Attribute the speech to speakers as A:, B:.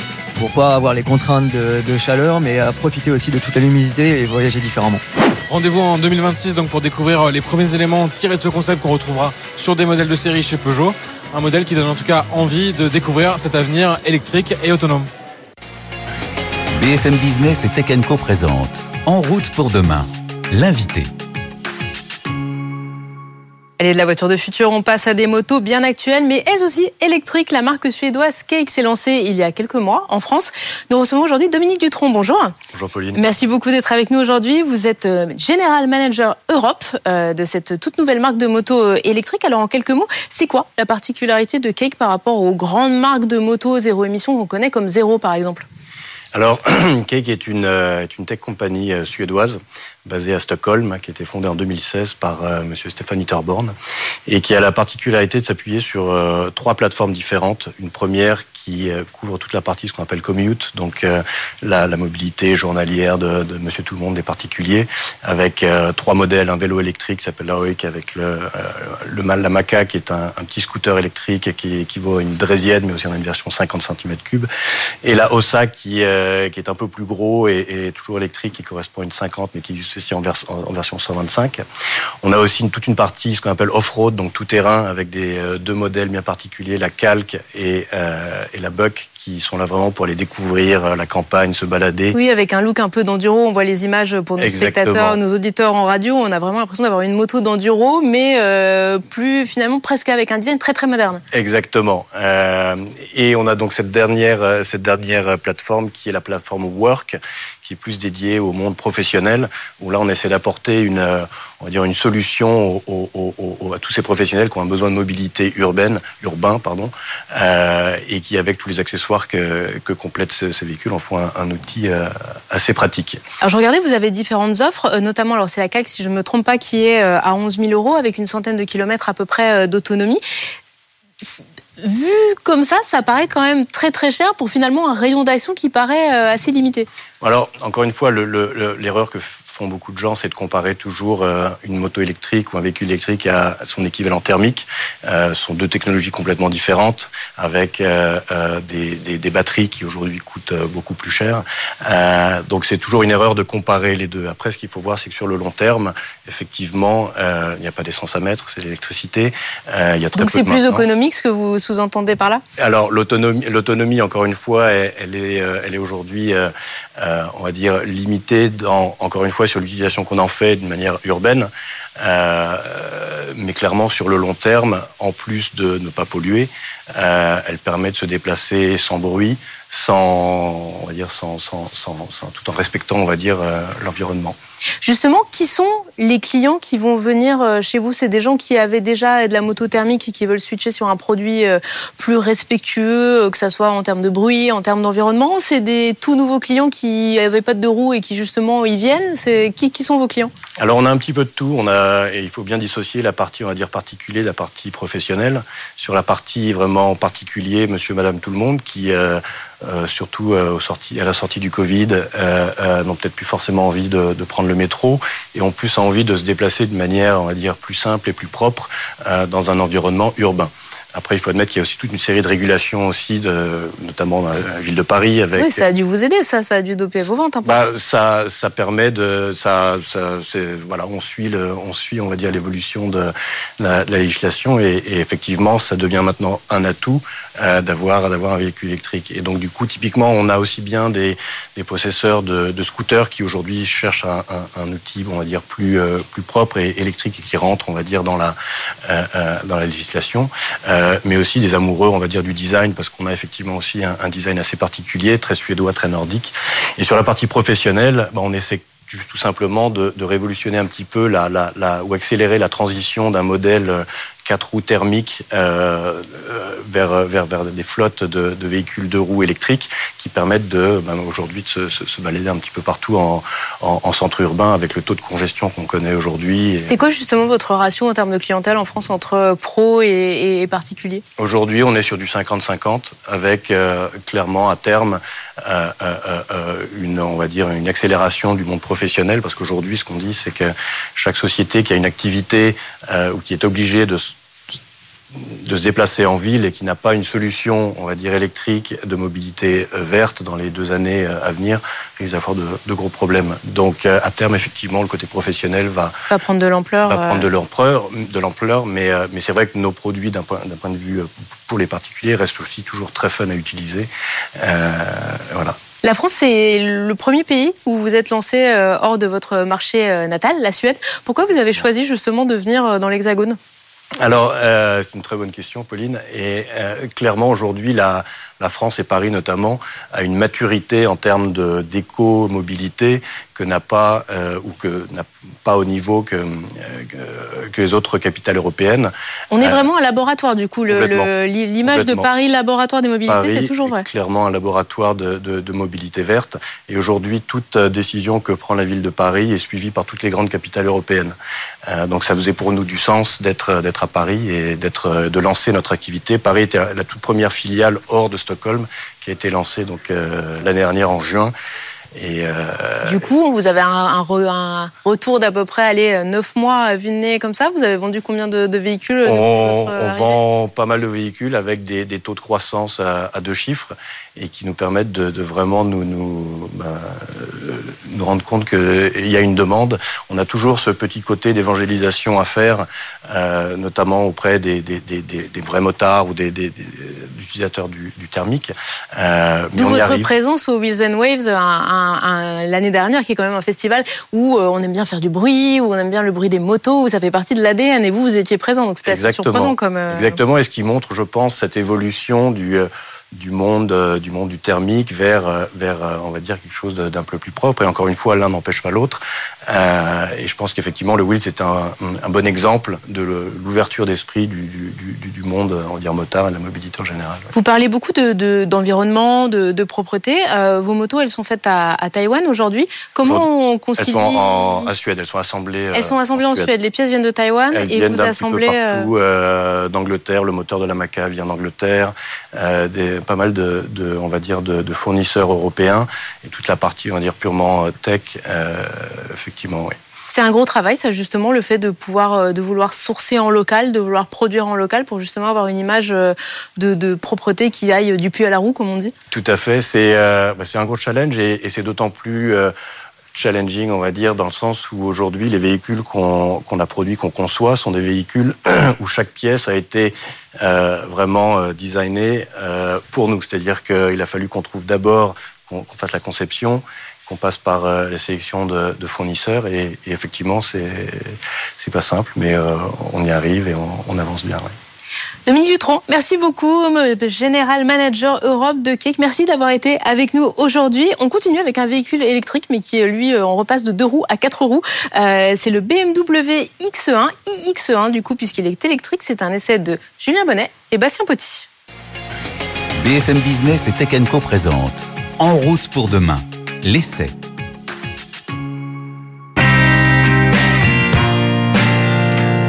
A: pour pas avoir les contraintes de, de chaleur, mais à profiter aussi de toute la luminosité et voyager différemment.
B: Rendez-vous en 2026 donc pour découvrir euh, les premiers éléments tirés de ce concept qu'on retrouvera sur des modèles de série chez Peugeot. Un modèle qui donne en tout cas envie de découvrir cet avenir électrique et autonome.
C: BFM Business et Tech Co présente En route pour demain. L'invité.
D: Allez, de la voiture de futur, on passe à des motos bien actuelles, mais elles aussi électriques. La marque suédoise Cake s'est lancée il y a quelques mois en France. Nous recevons aujourd'hui Dominique Dutronc. Bonjour.
E: Bonjour Pauline.
D: Merci beaucoup d'être avec nous aujourd'hui. Vous êtes euh, General Manager Europe euh, de cette toute nouvelle marque de motos euh, électriques. Alors, en quelques mots, c'est quoi la particularité de Cake par rapport aux grandes marques de motos zéro émission qu'on connaît comme Zéro, par exemple?
E: Alors, Cake est une, est une tech compagnie suédoise basée à Stockholm, qui a été fondée en 2016 par euh, Monsieur Stéphane Itterborn et qui a la particularité de s'appuyer sur euh, trois plateformes différentes. Une première qui euh, couvre toute la partie ce qu'on appelle commute, donc euh, la, la mobilité journalière de, Monsieur Tout le Monde des particuliers, avec euh, trois modèles, un vélo électrique qui s'appelle l'Aoik, avec le, euh, le la qui est un, petit scooter électrique qui équivaut à une Draisienne, mais aussi on a une version 50 cm3, et la Ossa qui, qui est un peu plus gros et, toujours électrique, qui correspond à une 50, mais qui existe aussi en, en- version 125. On a aussi toute une partie, ce qu'on appelle off-road, donc tout terrain, avec des deux modèles bien particuliers, la Calque et, et la Buck, qui sont là vraiment pour aller découvrir euh, la campagne, se balader.
D: Oui, avec un look un peu d'enduro. On voit les images pour nos
E: Exactement.
D: spectateurs, nos auditeurs en radio. On a vraiment l'impression d'avoir une moto d'enduro, mais euh, plus finalement presque avec un design très très moderne.
E: Exactement. Euh, et on a donc cette dernière, cette dernière plateforme qui est la plateforme Work, qui est plus dédiée au monde professionnel, où là on essaie d'apporter une, on va dire une solution à tous ces professionnels qui ont un besoin de mobilité urbaine, urbain, pardon, euh, et qui avec tous les accessoires que, que complètent ces, ces véhicules en font un, un outil euh, assez pratique.
D: Alors je regardais, vous avez différentes offres, euh, notamment, alors c'est la Calque, si je ne me trompe pas, qui est euh, à 11 000 euros avec une centaine de kilomètres à peu près d'autonomie. Vu comme ça, ça paraît quand même très très cher pour finalement un rayon d'action qui paraît euh, assez limité.
E: Alors, encore une fois, le- le- le- l'erreur que font beaucoup de gens, c'est de comparer toujours euh, une moto électrique ou un véhicule électrique à son équivalent thermique. Euh, ce sont deux technologies complètement différentes, avec euh, des, des- des batteries qui aujourd'hui coûtent beaucoup plus cher. Donc, c'est toujours une erreur de comparer les deux. Après, ce qu'il faut voir, c'est que sur le long terme, effectivement, il n'y a pas d'essence à mettre, c'est l'électricité. Il y a très
D: Donc c'est plus économique ce que vous sous-entendez par là?
E: Alors l'autonomie, encore une fois, elle, elle est, euh, elle est aujourd'hui, euh, euh, on va dire limitée dans, encore une fois sur l'utilisation qu'on en fait d'une manière urbaine, mais clairement sur le long terme, en plus de ne pas polluer, elle permet de se déplacer sans bruit, sans, on va dire, sans, sans, sans, tout en respectant, on va dire, euh, l'environnement.
D: Justement, qui sont les clients qui vont venir euh, chez vous? C'est des gens qui avaient déjà de la moto thermique et qui veulent switcher sur un produit euh, plus respectueux, que ça soit en termes de bruit, en termes d'environnement? C'est des tout nouveaux clients qui n'avaient pas de roue et qui justement y viennent? C'est qui, qui sont vos clients?
E: Alors on a un petit peu de tout. On a, et il faut bien dissocier la partie, on va dire particulier, de la partie professionnelle. Sur la partie vraiment particulier, Monsieur, Madame, tout le monde, qui euh, euh, surtout euh, à la sortie du Covid, euh, euh, n'ont peut-être plus forcément envie de, prendre le métro et ont plus envie de se déplacer de manière, on va dire, plus simple et plus propre dans un environnement urbain. Après, il faut admettre qu'il y a aussi toute une série de régulations aussi, de, notamment dans la ville de Paris, avec
D: Oui, ça a dû vous aider, ça, ça a dû doper vos ventes un peu.
E: bah, ça, ça permet de, ça, ça voilà, on suit le, on suit, on va dire l'évolution de la, de la législation et, et effectivement, ça devient maintenant un atout euh, d'avoir, d'avoir un véhicule électrique. Et donc, du coup, typiquement, on a aussi bien des, des possesseurs de, de scooters qui aujourd'hui cherchent un, un, un outil, on va dire plus, euh, plus propre et électrique et qui rentre, on va dire, dans la, euh, euh, dans la législation. Euh, mais aussi des amoureux, on va dire, du design, parce qu'on a effectivement aussi un, design assez particulier, très suédois, très nordique. Et sur la partie professionnelle, bah, on essaie tout simplement de, révolutionner un petit peu ou accélérer la transition d'un modèle quatre roues thermiques euh, vers, vers, vers des flottes de, de, véhicules de roues électriques qui permettent de ben, aujourd'hui de se, se, se, balader un petit peu partout en, en, en centre urbain avec le taux de congestion qu'on connaît aujourd'hui.
D: C'est quoi justement votre ratio en termes de clientèle en France entre pro et, et, et particulier?
E: Aujourd'hui, on est sur du 50-50 avec euh, clairement à terme euh, euh, une, on va dire, une accélération du monde professionnel parce qu'aujourd'hui, ce qu'on dit, c'est que chaque société qui a une activité ou qui est obligée de de se déplacer en ville et qui n'a pas une solution, on va dire, électrique de mobilité verte dans les deux années à venir, risque d'avoir de, de, gros problèmes. Donc, à terme, effectivement, le côté professionnel va,
D: va prendre de l'ampleur.
E: Va prendre de l'ampleur, de l'ampleur, mais, mais c'est vrai que nos produits, d'un point, point de vue pour les particuliers, restent aussi toujours très fun à utiliser. Euh, voilà.
D: La France, c'est le premier pays où vous êtes lancé hors de votre marché natal, la Suède. Pourquoi vous avez choisi justement de venir dans l'Hexagone?
E: Alors, euh, c'est une très bonne question, Pauline. Et euh, clairement, aujourd'hui, la, la, France et Paris notamment a une maturité en termes d'éco-mobilité que n'a pas euh, ou que n'a pas au niveau que, euh, que les autres capitales européennes.
D: On est vraiment un laboratoire du coup. L'image de Paris, laboratoire des mobilités, c'est toujours vrai.
E: Clairement un laboratoire de, de, de mobilité verte. Et aujourd'hui, toute décision que prend la ville de Paris est suivie par toutes les grandes capitales européennes. Euh, donc ça faisait pour nous du sens d'être d'être à Paris et d'être de lancer notre activité. Paris était la toute première filiale hors de Stockholm qui a été lancée donc euh, l'année dernière en juin. Et euh...
D: Du coup, vous avez un, un, un retour d'à peu près allez, 9 mois à vue de nez comme ça? Vous avez vendu combien de, de véhicules
E: On, on vend pas mal de véhicules avec des, des taux de croissance à, à, deux chiffres et qui nous permettent de, de vraiment nous, nous, bah, nous rendre compte qu'il y a une demande. On a toujours ce petit côté d'évangélisation à faire, euh, notamment auprès des, des, des, des, vrais motards ou des, utilisateurs du, du thermique.
D: Euh, D'où votre arrive. présence au Wheels and Waves l'année dernière, qui est quand même un festival où euh, on aime bien faire du bruit, où on aime bien le bruit des motos, où ça fait partie de l'ADN. Et vous, vous étiez présent, donc c'était assez surprenant comme. Euh...
E: Exactement, et ce qui montre, je pense, cette évolution du du monde, euh, du monde du thermique vers, euh, vers, euh, on va dire, quelque chose d'un peu plus propre. Et encore une fois, l'un n'empêche pas l'autre. Euh, et je pense qu'effectivement, le Wheels c'est un, un, bon exemple de l'ouverture d'esprit du, du, du, monde, on va dire, motard et de la mobilité en général.
D: Vous parlez beaucoup d'environnement, de, de, de, propreté. Euh, vos motos, elles sont faites à, à Taïwan aujourd'hui. Comment on concilie
E: Elles sont en, en, à Suède, elles sont assemblées.
D: Elles sont assemblées en, en Suède. Suède. Les pièces viennent de Taïwan
E: elles
D: et vous assemblez.
E: euh... d'Angleterre. Le moteur de la Maca vient d'Angleterre. Des, pas mal de, de, on va dire, de, de, fournisseurs européens et toute la partie, on va dire, purement tech, euh, effectivement, oui.
D: C'est un gros travail, ça justement, le fait de pouvoir, de vouloir sourcer en local, de vouloir produire en local pour justement avoir une image de, de propreté qui aille du puits à la roue, comme on dit?
E: Tout à fait, c'est euh, bah, un gros challenge et, et c'est d'autant plus euh, challenging, on va dire, dans le sens où aujourd'hui les véhicules qu'on qu a produits, qu'on conçoit, sont des véhicules où chaque pièce a été euh, vraiment euh, designée euh, pour nous. C'est-à-dire qu'il a fallu qu'on trouve d'abord qu'on qu fasse la conception, qu'on passe par euh, la sélection de, fournisseurs et, et effectivement c'est pas simple, mais on y arrive et on, avance bien.
D: Dominique Dutron, merci beaucoup, Général Manager Europe de Cake. Merci d'avoir été avec nous aujourd'hui. On continue avec un véhicule électrique, mais qui, lui, on repasse de deux roues à quatre roues. Euh, c'est le BMW X1, iX1, du coup, puisqu'il est électrique. C'est un essai de Julien Bonnet et Bastien Petit.
C: BFM Business et Tech Co présente En route pour demain, l'essai.